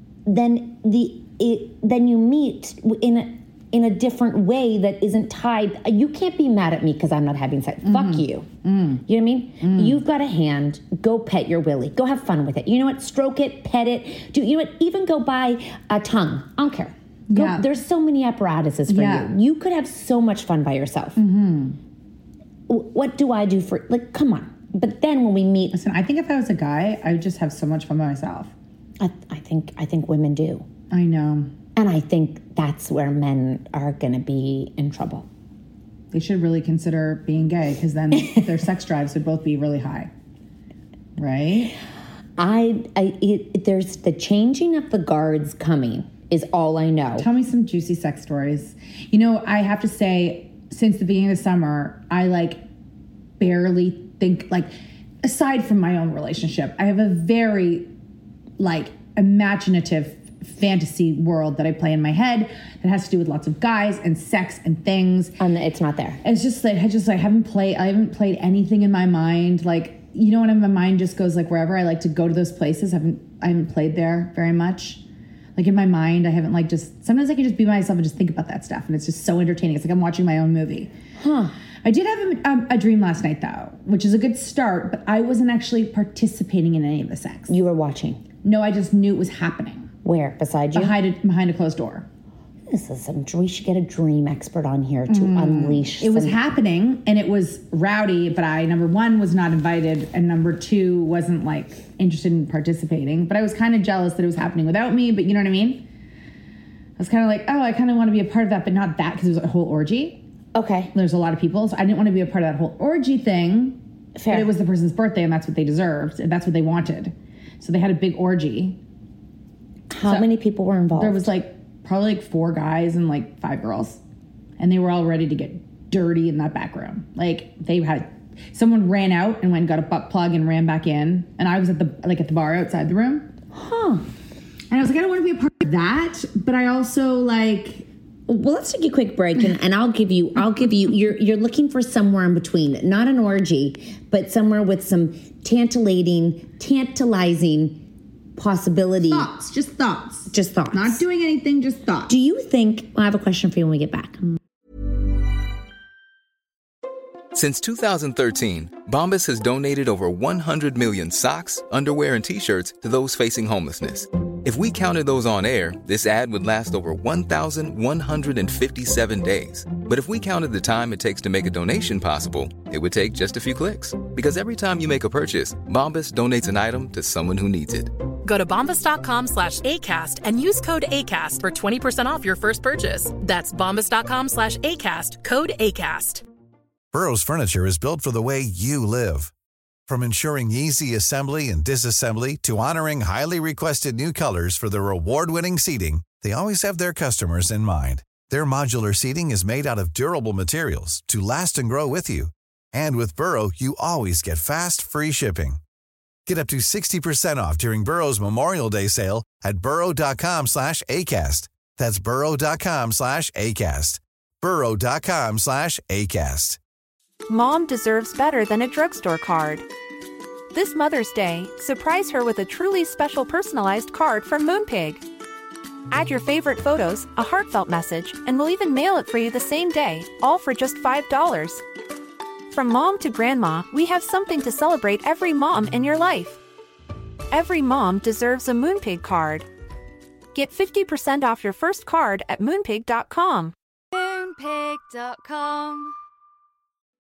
then the it, then you meet w- in a, in a different way that isn't tied. uh, You can't be mad at me because I'm not having sex. Mm-hmm. Fuck you. Mm. You know what I mean? You've got a hand. Go pet your willy. Go have fun with it. You know what? Stroke it, pet it. Do you know what? Even go buy a tongue. I don't care. Go, Yeah. There's so many apparatuses for Yeah. Mm-hmm. you. You could have so much fun by yourself. W- What do I do for like? Come on. But then when we meet, listen, I think if I was a guy, I would just have so much fun by myself. I, I think I think women do. I know And I think that's where men are going to be in trouble. they should really consider being gay because then their sex drives would both be really high, right? I, I it, there's the changing of the guards coming is all I know. Tell me some juicy sex stories. You know, I have to say, since the beginning of the summer, I like barely think like aside from my own relationship, I have a very like imaginative fantasy world that I play in my head that has to do with lots of guys and sex and things. And it's not there. It's just like I just I haven't played I haven't played anything in my mind. Like you know when my mind just goes like wherever I like to go to those places. I haven't I haven't played there very much. Like in my mind, I haven't like just sometimes I can just be myself and just think about that stuff, and it's just so entertaining. It's like I'm watching my own movie. Huh. I did have a, um, a dream last night though, which is a good start, but I wasn't actually participating in any of the sex. You were watching. No, I just knew it was happening Where? Beside you? behind a, behind a closed door. This is some, we should get a dream expert on here to unleash. It was some- happening and it was rowdy, but I, number one, was not invited, and number two, wasn't like interested in participating. But I was kind of jealous that it was happening without me, but you know what I mean? I was kind of like, oh, I kind of want to be a part of that, but not that because it was a whole orgy. Okay. There's a lot of people, so I didn't want to be a part of that whole orgy thing. Fair. But it was the person's birthday, and that's what they deserved, and that's what they wanted. So they had a big orgy. How many people were involved? There was like probably like four guys and like five girls, and they were all ready to get dirty in that back room. Like they had someone ran out and went and got a butt plug and ran back in, and I was at the like at the bar outside the room, huh. and I was like, I don't want to be a part of that, but I also like Well, let's take a quick break, and, and I'll give you. I'll give you. You're you're looking for somewhere in between, not an orgy, but somewhere with some tantalating, tantalizing possibility. thoughts, just thoughts, Just thoughts. not doing anything, just thoughts. Do you think I have a question for you when we get back? Since 2013, Bombas has donated over 100 million socks, underwear, and t shirts to those facing homelessness. If we counted those on air, this ad would last over 1,157 days. But if we counted the time it takes to make a donation possible, it would take just a few clicks. Because every time you make a purchase, Bombas donates an item to someone who needs it. Go to bombas.com slash ACAST and use code ACAST for 20% off your first purchase. That's bombas.com slash ACAST, code ACAST. Burrow's furniture is built for the way you live. From ensuring easy assembly and disassembly to honoring highly requested new colors for their award-winning seating, they always have their customers in mind. Their modular seating is made out of durable materials to last and grow with you. And with Burrow, you always get fast, free shipping. Get up to 60% off during Burrow's Memorial Day sale at burrow.com slash ACAST. That's burrow.com slash ACAST. burrow.com slash ACAST. Mom deserves better than a drugstore card. This Mother's Day, surprise her with a truly special personalized card from Moonpig. Add your favorite photos, a heartfelt message, and we'll even mail it for you the same day, all for just $5. From mom to grandma, we have something to celebrate every mom in your life. every mom deserves a Moonpig card. Get 50% off your first card at moonpig.com. Moonpig.com.